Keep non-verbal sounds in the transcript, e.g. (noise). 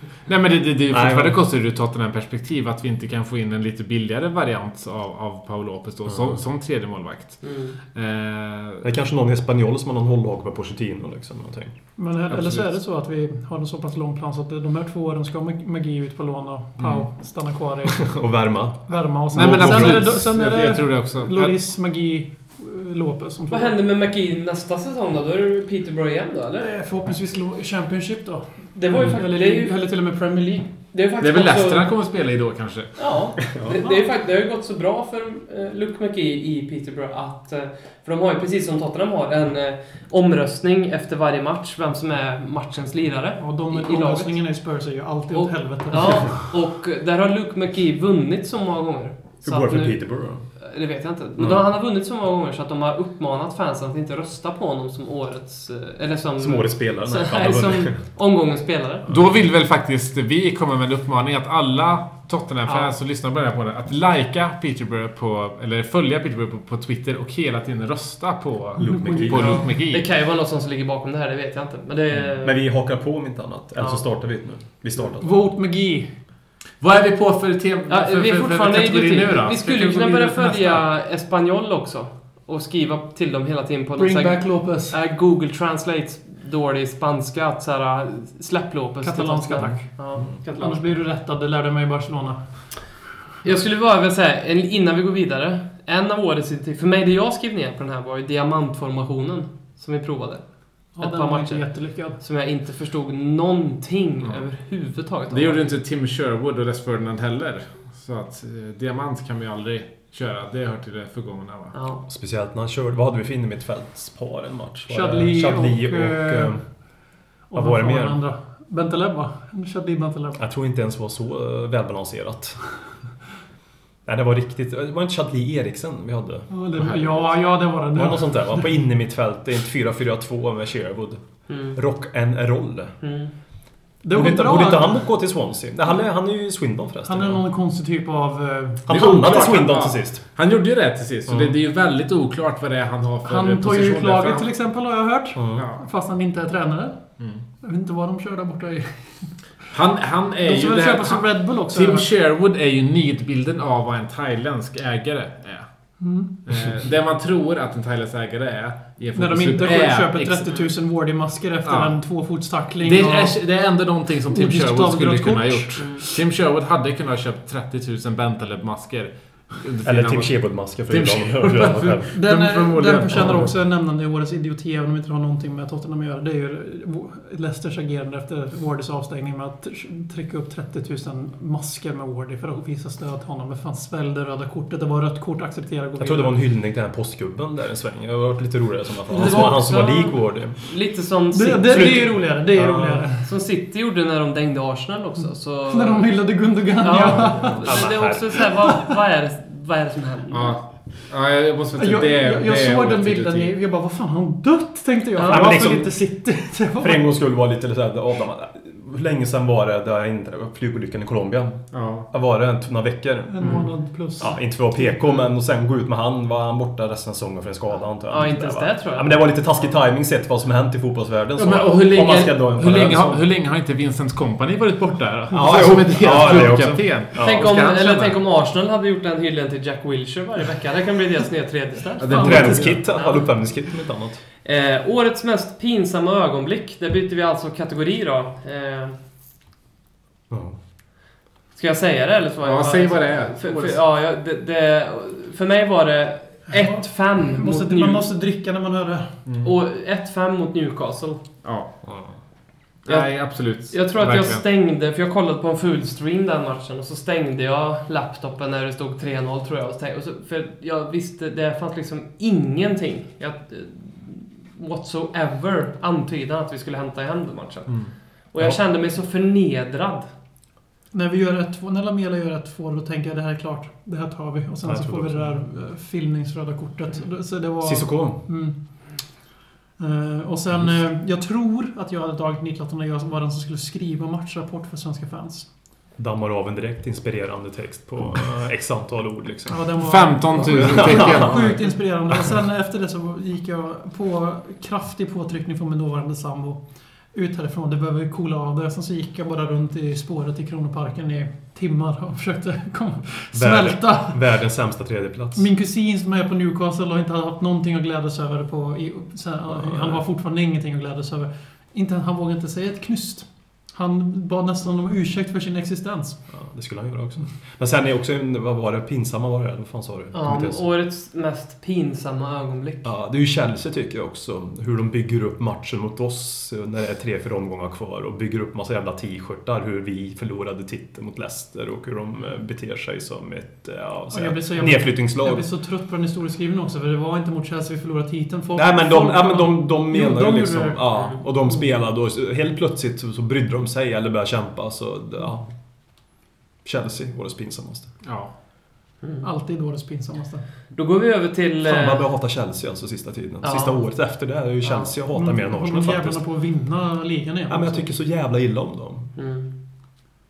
Nej men det, det, det är ju Nej, fortfarande men- konstigt ur Tottenham-perspektiv att vi inte kan få in en lite billigare variant av, av Paul Lopez då, Mm. som, som tredje målvakt. Mm. Eh, Det är kanske någon i Espanyol som har någon hållhake med Pochettino liksom. Någonting. (laughs) Men här, eller så Absolut. är det så att vi har en så pass lång plan så att de här två åren ska Mag- Magi ut på lån och Pau stanna kvar i Och värma. värma. Och sen, Nej men sen, är absolut. det, sen är Jag- jag det tror det också. Loris, Magi, eh, Lopez som Vad händer med McGee nästa säsong då? Då är det Peterborough igen då, eller? Eh, Förhoppningsvis lo- Championship då. Mm. Det var ju Mm. Eller, faktiskt... Det är ju, eller till och med Premier League. det är, ju Det är faktiskt väl också- Leicester han kommer att spela i då kanske? Ja, det, det, är fakt- det har ju gått så bra för eh, Luke McGee i Peterborough att... eh, För de har ju, precis som Tottenham har, en eh, omröstning efter varje match, vem som är matchens lirare. Ja, de I- i laget. omröstningarna i Spurs är ju alltid Och- åt helvete. Ja, och där har Luke McGee vunnit så många gånger. Hur Så går det att för Mm. nu- Peterborough? Det vet jag inte. Men då, han har vunnit så många gånger så att de har uppmanat fansen att inte rösta på honom som årets... eh, Eller som... Som årets spelare? som, Nej, fan, (laughs) nej, det var- som omgångens spelare. Då vill väl faktiskt vi komma med en uppmaning att alla Tottenham-fans som lyssnar på den här podden, att lajka Peterborough på, eller följa Peterborough på, på Twitter och hela tiden rösta på Luke McGee. På Luke Det McGee. kan ju vara något som ligger bakom det här, det vet Mm. jag inte. Men det... Men vi hakar på om inte annat. Eller så Ja. startar vi ett nu. Vi startar. Vote McGee. Vad är vi på för tema? Ja, för, vi är för- för fortfarande i kategori idioti. nu då? Vi skulle Vilken kunna kategori börja är det nästa? följa Espanyol också. Och skriva till dem hela tiden på någon Bring sån här, back Lopez. äh, Google Translate dålig spanska. Att såhär, släpp Lopez. Katalanska, Eller något tack. sånt där. Mm. Ja, Annars katalanska. blir du rättad, det lärde jag mig i Barcelona. Jag skulle bara vilja säga, en- innan vi går vidare. En av årets idioter- För mig, det jag skrev ner på den här var ju diamantformationen. Som vi provade. Ja, Ett den par var inte matcher. jättelyckad. Som jag inte förstod någonting överhuvudtaget av. Det gjorde inte Tim Sherwood och Les Ferdinand heller. Så att eh, diamant kan vi aldrig köra. Det hör till det förgångna va? Ja. Speciellt när han körde... Vad hade vi för innermittfältspar en match? Var det Chadli Chadli och, och... eh, eh, Och Vad var det fan mer? Andra. Bentaleb va? Shadi Bentaleb. jag tror inte ens var så eh, välbalanserat. (laughs) Nej, det var riktigt... Det var inte Chadli Eriksen vi hade? Ja, det- Ja, ja, det var det. Det var något det. sånt där va? På innermittfältet, en 4-4-2 med Sherwood. Mm. Rock and roll. Mm. Det borde, var inte, borde inte bra. han gå till Swansea? Nej, han, är, han är ju i Swindon förresten. Han är någon konstig typ av... eh, han Det är hamnade i oklart. Swindon Ja. till sist. Han gjorde ju det till sist. Så Mm. det, det är ju väldigt oklart vad det är han har för Han tar ju position ut där, för laget han- till exempel har jag hört. Ja. Fast han inte är tränare. Mm. Jag vet inte vad de kör där borta i... Han, han är De ju... ska väl det här- köpa som han- Red Bull också? Tim eller? Sherwood är ju nidbilden av vad en thailändsk ägare är. Mm. Eh, det man tror att en thailändsk ägare är... i en När de inte fotbollsklubb är köper ex- 30 000 Wardy-masker efter Ja. en tvåfotstackling Det och... Mm. är, det är ändå någonting som Tim Odiskt Sherwood skulle avdragskort. kunna ha gjort. Tim Sherwood hade kunnat ha köpt 30 000 Bentaleb-masker. Eller Tim Sherwood-masker för Tim Irland. (laughs) Den, Vem är, förmodligen? den förtjänar Ja. också att nämna i årets idioti, även om det inte har någonting med Tottenham att göra. Det är ju Leicesters agerande efter Wardys avstängning med att trycka upp 30 000 masker med Wardy för att visa stöd till honom. Men fan, svälj det röda kortet. Det var rött kort, acceptera, gå Jag trodde det var en vidare. hyllning till den här påskgubben där en sväng. Det har varit lite roligare som att han, Det som var han som också- var lik Wardy. Lite som det, City, det, det är ju roligare. Det är ju Ja. roligare. som City gjorde när de dängde Arsenal också. Så... (laughs) När de hyllade Gundogan, ja. Ja. Men Det är också såhär, vad, vad, är det, vad är det som händer? Ja. ja, jag måste säga Jag, det är- jag, det jag är såg den årets bilden idioti. i- jag bara vad fan har hon dött? Tänkte jag. Ja, Varför men liksom- inte City? (laughs) Det var För en gångs skull var lite såhär avdammad. äh, Hur länge sedan var det där jag inte... Flygolyckan i Colombia? Ja. Vad var det? en- Några veckor? en månad plus. Ja, inte för att vara PK, Mm. men och sen gå ut med han. Var han borta resten av säsongen för en skada antar jag. Ja, inte ens va? det tror jag. Ja, men det var lite taskig timing sett vad som hänt i fotbollsvärlden. Ja, så- men, och hur om länge, man ska dra en hur, länge parallell har, så- hur länge har inte Vincent Company varit borta? Ja, Ja, som jo. en Ja, det också. klubbkapten. Tänk, Ja, om, ska han eller känna? tänk om Arsenal hade gjort den hyllningen till Jack Wilshere varje vecka. Det kan bli deras nya tredje stjärna. Ja, det är En en Träningskit, i alla fall uppvärmningskit om inte annat. Eh, årets mest pinsamma ögonblick. Där byter vi alltså kategori då. Eh, ska jag säga det eller så? Ja, säg vad det är. För, för, ja, jag- det, det, för mig var det 1-5 Måste, mot, man New- måste dricka när man hör det. och 1-5 mot Newcastle. Ja. Jag- Nej, absolut. Jag tror att jag Verkligen. stängde, för jag kollade på en full stream den matchen och så stängde jag laptopen när det stod 3-0 tror jag. Och så tänkte- och så, för jag visste, det fanns liksom ingenting. Jag, eh, whatsoever antydan att vi skulle hämta hem den matchen. Och jag Mm. Ja. kände mig så förnedrad. När vi gör ett två, när Lamela gör ett två, då tänker jag det här är klart. Det här tar vi. Och sen Ja, jag så tror får vi det det där eh, filmningsröda kortet. Så det- Så det var... Cissoko. Mm. Eh, och sen, eh, jag tror att jag hade tagit Niklaton och jag var den som skulle skriva matchrapport för svenska fans. Dammar av en direkt inspirerande text på eh, x antal ord liksom. Ja, den var 15 000 (laughs) tecken. sjukt inspirerande. Och sen efter det så gick jag på kraftig påtryckning från min dåvarande sambo. Ut härifrån, det behöver coola av det. Sen så gick jag bara runt i spåret i Kronoparken i timmar och försökte komma, smälta. Världens sämsta tredjeplats. Min kusin som är på Newcastle har inte haft någonting att glädjas över. På, i, så här, han var fortfarande ingenting att glädjas över. Inte, han vågade inte säga ett knyst. Han bad nästan om ursäkt för sin existens. Ja, det skulle han göra också. Men sen är också en, vad var det, pinsamma var det? Vad fan sa du? Kommer Ja, inte ens- årets mest pinsamma ögonblick. Ja, det är ju Chelsea tycker jag också. Hur de bygger upp matchen mot oss eh, när det är tre, fyra omgångar kvar och bygger upp massa jävla t-shirtar. Hur vi förlorade titeln mot Leicester och hur de eh, beter sig som ett eh, ja, så jag blir så här, jävla- nedflyttningslag. Jag blir så trött på den historieskrivningen också, för det var inte mot Chelsea vi förlorade titeln. Folk, Nej men de, folk- ja, men de, de Jo, menar de ju gjorde liksom... det. Ja, och de spelade och så- helt plötsligt så, så brydde de sig eller började kämpa. Så ja. Chelsea, årets pinsammaste. Ja. Alltid årets pinsammaste. Mm. Då går vi över till... Fan vad jag Eh, börjar hata Chelsea alltså sista tiden. Ja. Sista året efter det är ju Chelsea jag hatar mer än Arsenal Håller de faktiskt. jävlarna på att vinna ligan igen? alltså. Ja, men jag tycker så jävla illa om dem. eh, Mm. mm.